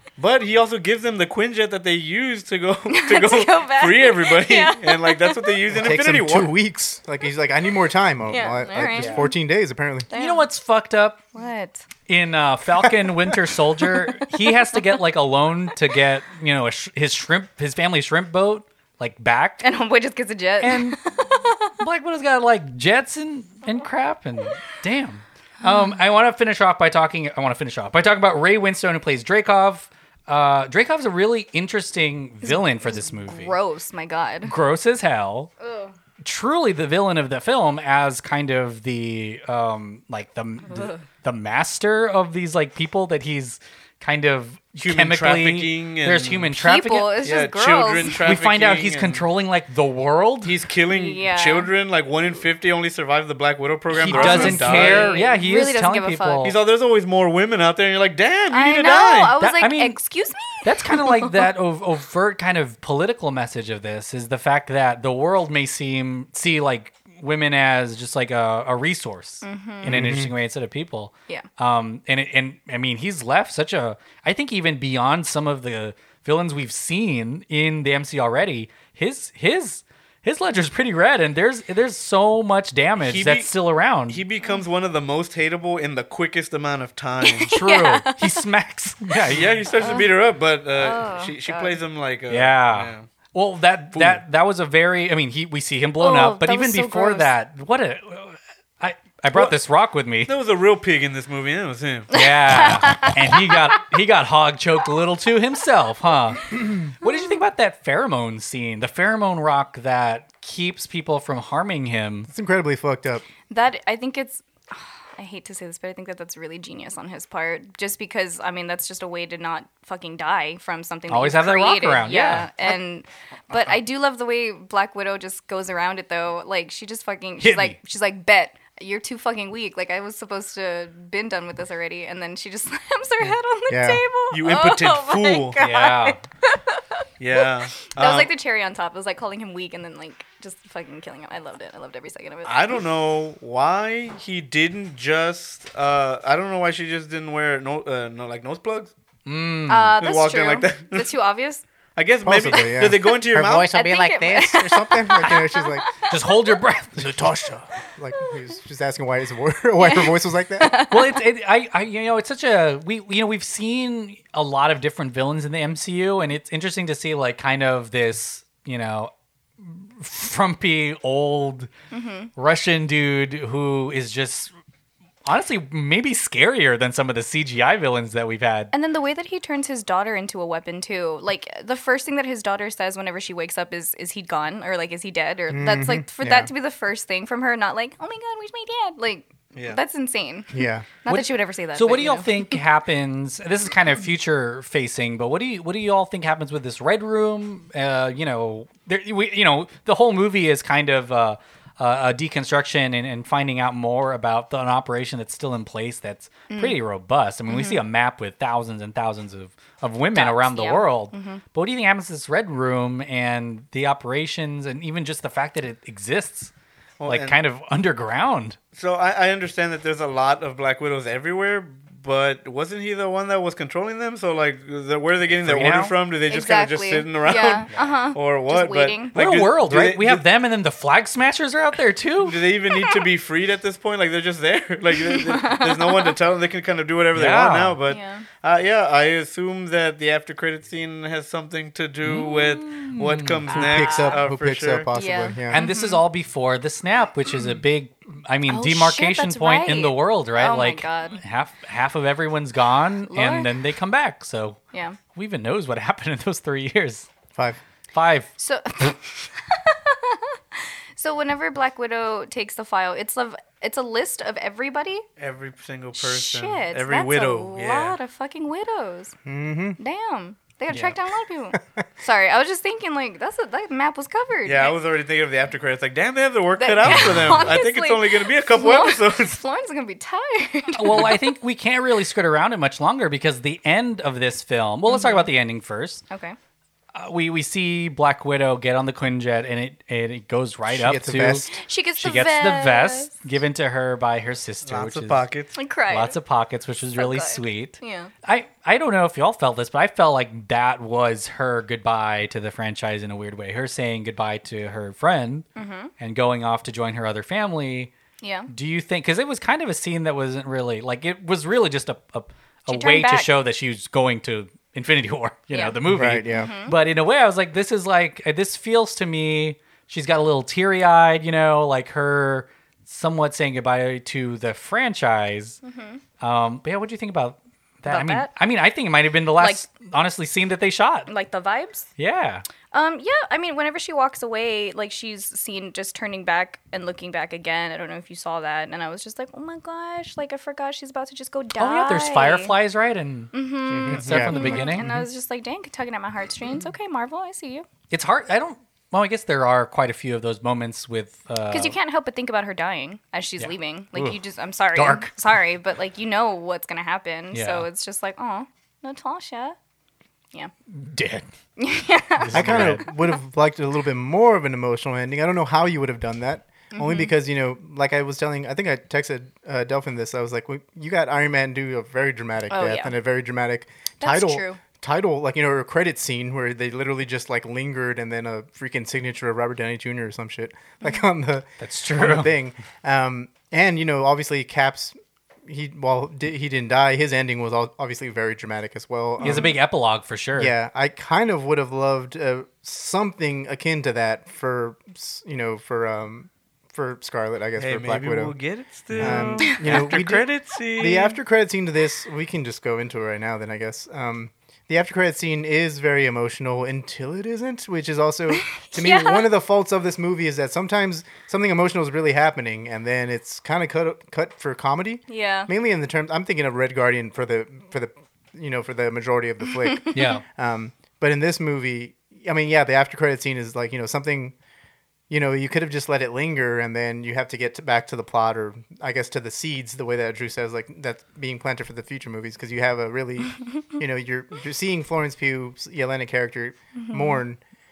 But he also gives them the Quinjet that they use to go to go, go back. free everybody, Yeah. and like that's what they use in it takes Infinity him War. two weeks. Like he's like, I need more time. Oh, Yeah, well, I- all like, just right. fourteen days apparently. you know what's fucked up? What? in uh, Falcon Winter Soldier, he has to get like a loan to get you know a sh- his shrimp, his family shrimp boat like back. And homeboy just gets a jet. And Black Widow's got like jets and, and crap and damn. Um, I want to finish off by talking. I want to finish off by talking about Ray Winstone who plays Dracov. Uh, Dracov's a really interesting villain for this movie Gross, my god. gross as hell. Truly the villain of the film as kind of the um like the the, the master of these like people that he's kind of Human chemically trafficking and- there's human trafficking. People, it's Yeah, just gross. children we find out he's trafficking and- controlling like the world. He's killing Yeah. children. Like one in fifty only survive the Black Widow program. he the rest of them doesn't die. care. Yeah, he Really is doesn't telling give a people. fuck. He's all there's always more women out there, and you're like, damn, you need I to know. Oh. I die. was That- I like, mean- excuse me. That's kind of like that ov- overt kind of political message of this is the fact that the world may seem see like women as just like a, a resource in Mm-hmm. an interesting way instead of people. Mm-hmm. Yeah. Um. And it, and I mean, he's left such a. I think even beyond some of the villains we've seen in the MC already, his his. His ledger's pretty red, and there's there's so much damage He that's be- still around. He becomes one of the most hateable in the quickest amount of time. True, he smacks. Yeah, yeah, he starts to beat her up, but uh, Oh, she she plays him like uh, a, Yeah. Well, that that that was a very. I mean, he we see him blown Oh, up, but that even was so before gross. that, what a. I I brought What? this rock with me. There was a real pig in this movie. and It was him. Yeah, and he got he got hog choked a little too himself, huh? What did you think about that pheromone scene? The pheromone rock that keeps people from harming him. It's incredibly fucked up. That I think it's. I hate to say this, but I think that that's really genius on his part. Just because I mean, that's just a way to not fucking die from something. Always that you've have that rock created. around, yeah. and but I do love the way Black Widow just goes around it though. Like she just fucking. She's Hit me. like she's like bet. You're too fucking weak. Like I was supposed to been done with this already, and then she just slams her head on the Yeah. table. You impotent Oh my fool. God. Yeah, Yeah. That was Um, like the cherry on top. It was like calling him weak, and then like just fucking killing him. I loved it. I loved every second of it. I don't know why he didn't just. Uh, I don't know why she just didn't wear no, uh, no like nose plugs. Uh, He that's walked in true. like that. That's too obvious. I guess maybe Possibly, yeah. did they go into your Her mouth? voice I will be think like it- this or something. Like you know, she's like just hold your breath. Natasha. Like he's just asking why his vo- why her voice was like that. well, it's it, I, I you know it's such a we you know we've seen a lot of different villains in the MCU, and it's interesting to see like kind of this you know frumpy old Russian dude who is just honestly maybe scarier than some of the CGI villains that we've had. And then the way that he turns his daughter into a weapon too. Like the first thing that his daughter says whenever she wakes up is "Is he gone?" or like "Is he dead?" or that's like for Yeah. that to be the first thing from her, not like "Oh my god, where's my dad?" Like Yeah. that's insane. Yeah. Not that she would ever say that. So but, what do you y'all know. think happens? This is kind of future facing, but what do you what do y'all think happens with this red room? Uh, you know, there, we, you know, the whole movie is kind of uh, uh, a deconstruction and, and finding out more about the, an operation that's still in place that's Mm. pretty robust. I mean, we see a map with thousands and thousands of of women around the Mm-hmm. yeah. Mm-hmm. world. But what do you think happens to this red room and the operations, and even just the fact that it exists, like and- kind of underground? So I, I understand that there's a lot of Black Widows everywhere, but wasn't he the one that was controlling them? So like, the, where are they getting their Free orders now? from? Do they just Exactly. kind of just sitting around? Yeah. Uh-huh. Or what? waiting. like, what a do- world, do right? they- we do- have them, and then the flag smashers are out there too. Do they even need to be freed at this point? Like they're just there. Like there- there- there's no one to tell them. They can kind of do whatever they want Yeah. now. But Yeah. Uh, yeah, I assume that the after credit scene has something to do with what comes next. Picks up uh, who for picks sure. up possibly. Yeah. Yeah. And this is all before the snap, which is a big, I mean, Oh, shit, demarcation that's point in the right. world, right? Oh my like God. half half of everyone's gone, Lord. and then they come back. So Yeah. who even knows what happened in those three years? Five. Five. So, so whenever Black Widow takes the file, it's of It's a list of everybody. Every single person. Shit, every that's widow. a yeah. lot of fucking widows. Mm-hmm. Damn, they gotta track down a lot of people. Sorry, I was just thinking like that's a, that map was covered. yeah, I was already thinking of the after credits. Like, damn, they have the work That- cut out for them. I think it's honestly, only going to be a couple Flor- episodes. Florence is gonna be tired. well, I think we can't really skirt around it much longer because the end of this film. Well, let's talk about the ending first. okay. Uh, we we see Black Widow get on the Quinjet, and it and it goes right She up gets to a vest. She gets she the gets vest. the vest given to her by her sister, Lots which of is pockets. I cried. lots of pockets, which was really good. sweet. Yeah. I I don't know if y'all felt this, but I felt like that was her goodbye to the franchise in a weird way. Her saying goodbye to her friend Mm-hmm. and going off to join her other family. yeah. Do you think? Because it was kind of a scene that wasn't really like it was really just a a, a She way turned to back. show that she was going to Infinity War, you Yeah. know, the movie. Right, Mm-hmm. yeah. Mm-hmm. But in a way, I was like, this is like uh, this feels to me. She's got a little teary eyed, you know, like her somewhat saying goodbye to the franchise. Um, but yeah, what do you think about that? Mm-hmm. About I mean, that? I mean, I think it might have been the last, honestly, scene that they shot. Like the vibes. Yeah, Um, yeah, I mean, whenever she walks away, like she's seen just turning back and looking back again. I don't know if you saw that, and I was just like, oh my gosh, like I forgot she's about to just go die. oh yeah, there's fireflies, right, and and stuff Yeah. from the beginning. Mm-hmm. Mm-hmm. And uh, I was just like, dang, tugging at my heartstrings. Okay, Marvel, I see you. it's hard. I don't. Well, I guess there are quite a few of those moments with. Uh, Because you can't help but think about her dying as she's Yeah. leaving. Like you just, I'm sorry, Dark. sorry, but like you know what's gonna happen. Yeah. So it's just like, oh, Natasha. Yeah. dead. I kind of would have liked a little bit more of an emotional ending. I don't know how you would have done that. Mm-hmm. Only because you know, like I was telling, I think I texted uh, Delphin this. I was like, well, "You got Iron Man do a very dramatic Oh, death yeah. and a very dramatic That's title, true. title like you know, or a credit scene where they literally just like lingered and then a freaking signature of Robert Downey Jr. or some shit like on the That's on the true. thing. Um, and you know, obviously Caps, he well di- he didn't die. His ending was al- obviously very dramatic as well. He has a Um, big epilogue for sure. yeah, I kind of would have loved uh, something akin to that for s- you know for um for Scarlet, I guess Hey, for Black maybe Widow. we'll get it still. Um, you know, after we did- credits scene. the after credit scene to this, we can just go into it right now. Then I guess um, the after credit scene is very emotional until it isn't, which is also to me Yeah. one of the faults of this movie is that sometimes something emotional is really happening and then it's kind of cut cut for comedy. Yeah. mainly in the terms I'm thinking of Red Guardian for the for the you know for the majority of the flick. yeah. Mm-hmm. Um, but in this movie, I mean, yeah, the after credit scene is like you know something, you know, you could have just let it linger, and then you have to get to, back to the plot, or I guess to the seeds, the way that Drew says, like that's being planted for the future movies, because you have a really, you know, you're you're seeing Florence Pugh's Yelena character Mm-hmm. mourn,